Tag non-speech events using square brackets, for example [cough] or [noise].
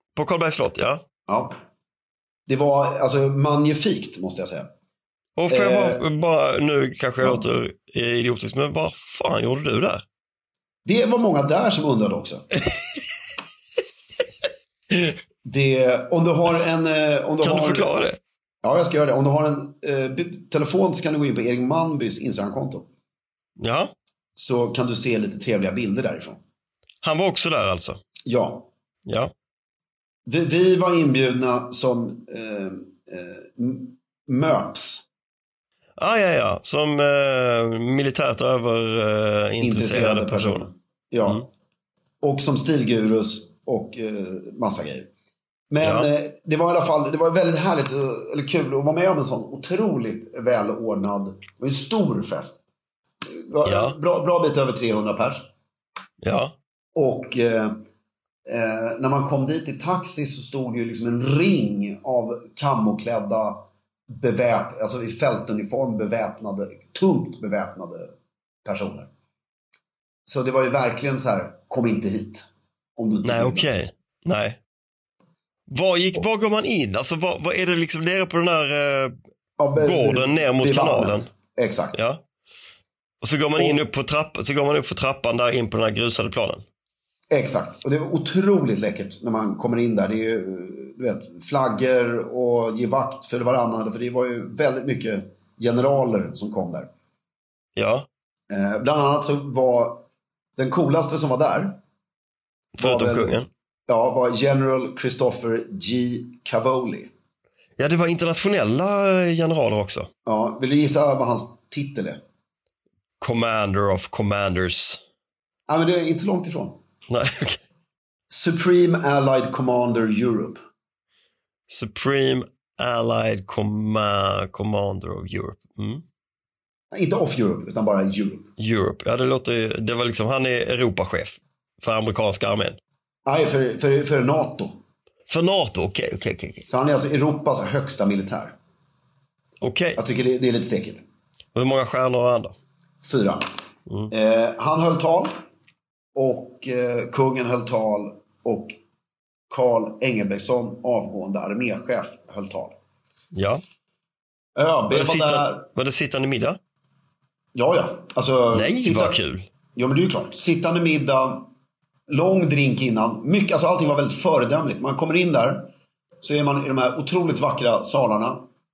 På Karlbergs slott, ja. Ja. Det var alltså magnifikt, måste jag säga. Och för Eh. var, bara, nu kanske jag låter idiotisk, men vad fan gjorde du [laughs] där? Det var många där som undrade också. Det, om du har en... eh, Om du Kan har, du förklara det? Ja, jag ska göra det. Om du har en eh, bi- telefon så kan du gå in på Erik Malmbys Instagramkonto. Ja, Så kan du se lite trevliga bilder därifrån. han var också där alltså. Ja, Ja, vi, vi var inbjudna som eh, eh, m- MÖPS. ah, ja, ja. som eh, militärt överintresserade eh, intresserade personer. Mm. Ja. Och som stilgurus och eh, massa grejer. Men Ja. eh, det var i alla fall det var väldigt härligt eh, eller kul att vara med om en sån otroligt välordnad och en stor fest. Det var Ja. Bra, bra bit över 300 pers. Ja, Och eh, eh, när man kom dit i taxi så stod det ju liksom en ring av kammoklädda, beväp- alltså i fältuniform beväpnade, tungt beväpnade personer. Så det var ju verkligen så här, kom inte hit. Om du inte nej vill. okej. Nej. Var, gick, var går man in? Alltså, var, var är det liksom nere på den där... Eh, Ja, be- gården ner mot vid vattnet. kanalen. Exakt. ja. Och så går man in upp på trappan, så går man upp för trappan där in på den här grusade planen. Exakt. Och det var otroligt läckert när man kommer in där. Det är ju du vet, flaggor och ge vakt för varandra. För det var ju väldigt mycket generaler som kom där. Ja, Eh, bland annat så var den coolaste som var där, förutom väl- kungen. ja, var General Christopher G. Cavoli. Ja, det var internationella eh, generaler också. Ja, vill du gissa vad hans titel är? Commander of commanders. [laughs] Nej, men det är inte långt ifrån. Nej, okej. Supreme Allied Commander Europe. Supreme Allied Comma- Commander of Europe. Mm. Nej, Inte off Europe, utan bara Europe. Europe, ja det låter ju, det var liksom, han är Europachef för amerikanska armén. Nej, för, för, för NATO. För NATO, okej, okej, okej. okej. Så han är alltså Europas högsta militär. Okej, Jag tycker det, det är lite stekigt. hur många stjärnor har han då? Fyra. Mm. Eh, han höll tal. Och eh, kungen höll tal. Och Karl Engelbrektsson, avgående arméchef, höll tal. Ja. ÖB Var det, var sittande, där. var det sittande middag? Ja, ja. Alltså, Nej, sitta- vad kul. Ja, men det är ju klart. Sittande middag. Lång drink innan. Mycket, alltså allting var väldigt föredömligt. Man kommer in där så är man i de här otroligt vackra salarna.